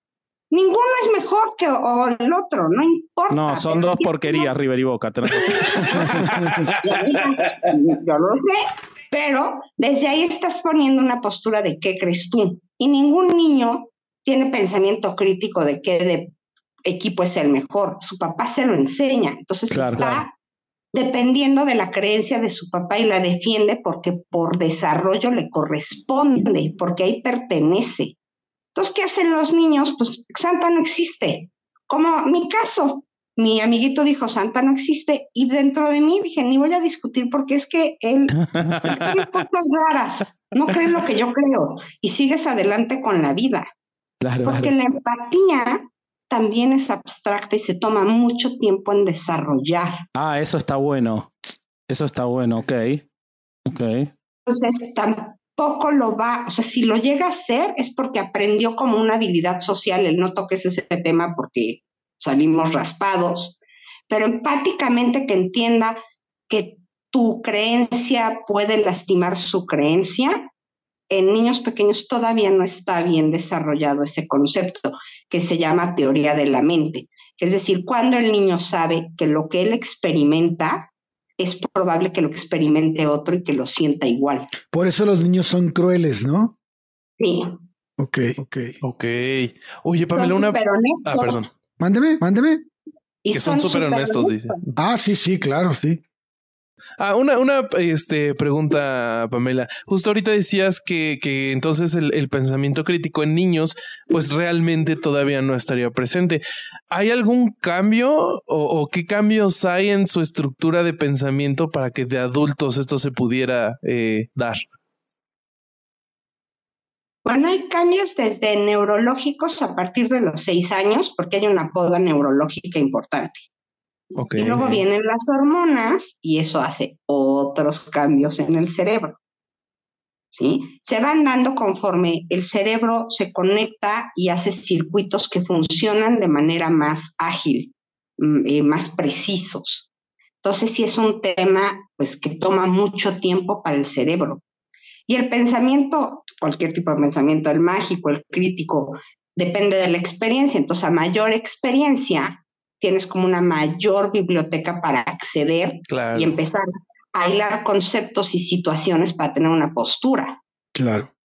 Ninguno es mejor que o el otro, no importa. No, son dos porquerías, River y Boca. Yo lo sé, pero desde ahí estás poniendo una postura de qué crees tú. Y ningún niño tiene pensamiento crítico de qué de equipo es el mejor. Su papá se lo enseña. Entonces Claro, está claro. dependiendo de la creencia de su papá y la defiende porque por desarrollo le corresponde, porque ahí pertenece. Entonces, ¿qué hacen los niños? Pues Santa no existe. Como mi caso, mi amiguito dijo, Santa no existe, y dentro de mí dije, ni voy a discutir porque es que él, él cree cosas raras, no cree lo que yo creo, y sigues adelante con la vida. Claro, Porque claro. la empatía también es abstracta y se toma mucho tiempo en desarrollar. Ah, eso está bueno. Eso está bueno, ok. Ok. Entonces, tampoco lo va, o sea, si lo llega a hacer es porque aprendió como una habilidad social, el no toques ese tema porque salimos raspados, pero empáticamente que entienda que tu creencia puede lastimar su creencia. En niños pequeños todavía no está bien desarrollado ese concepto que se llama teoría de la mente. Es decir, cuando el niño sabe que lo que él experimenta es probable que lo experimente otro y que lo sienta igual. Por eso los niños son crueles, ¿no? Sí. Ok, ok. Ok. Oye, Pamela, Son una. Ah, perdón. Mándeme, mándeme. Y Que son súper honestos, dice. Ah, sí, sí, claro, sí. Ah, una, una este, pregunta, Pamela. Justo ahorita decías que, que entonces el, el pensamiento crítico en niños, pues realmente todavía no estaría presente. ¿Hay algún cambio o, qué cambios hay en su estructura de pensamiento para que de adultos esto se pudiera eh, dar? Bueno, hay cambios desde neurológicos a partir de los seis años, porque hay una poda neurológica importante. Y luego vienen las hormonas y eso hace otros cambios en el cerebro. ¿Sí? Se van dando conforme el cerebro se conecta y hace circuitos que funcionan de manera más ágil, mm, eh, más precisos. Entonces, sí es un tema pues, que toma mucho tiempo para el cerebro. Y el pensamiento, cualquier tipo de pensamiento, el mágico, el crítico, depende de la experiencia. Entonces, a mayor experiencia, tienes como una mayor biblioteca para acceder Claro. y empezar a hilar conceptos y situaciones para tener una postura. Claro.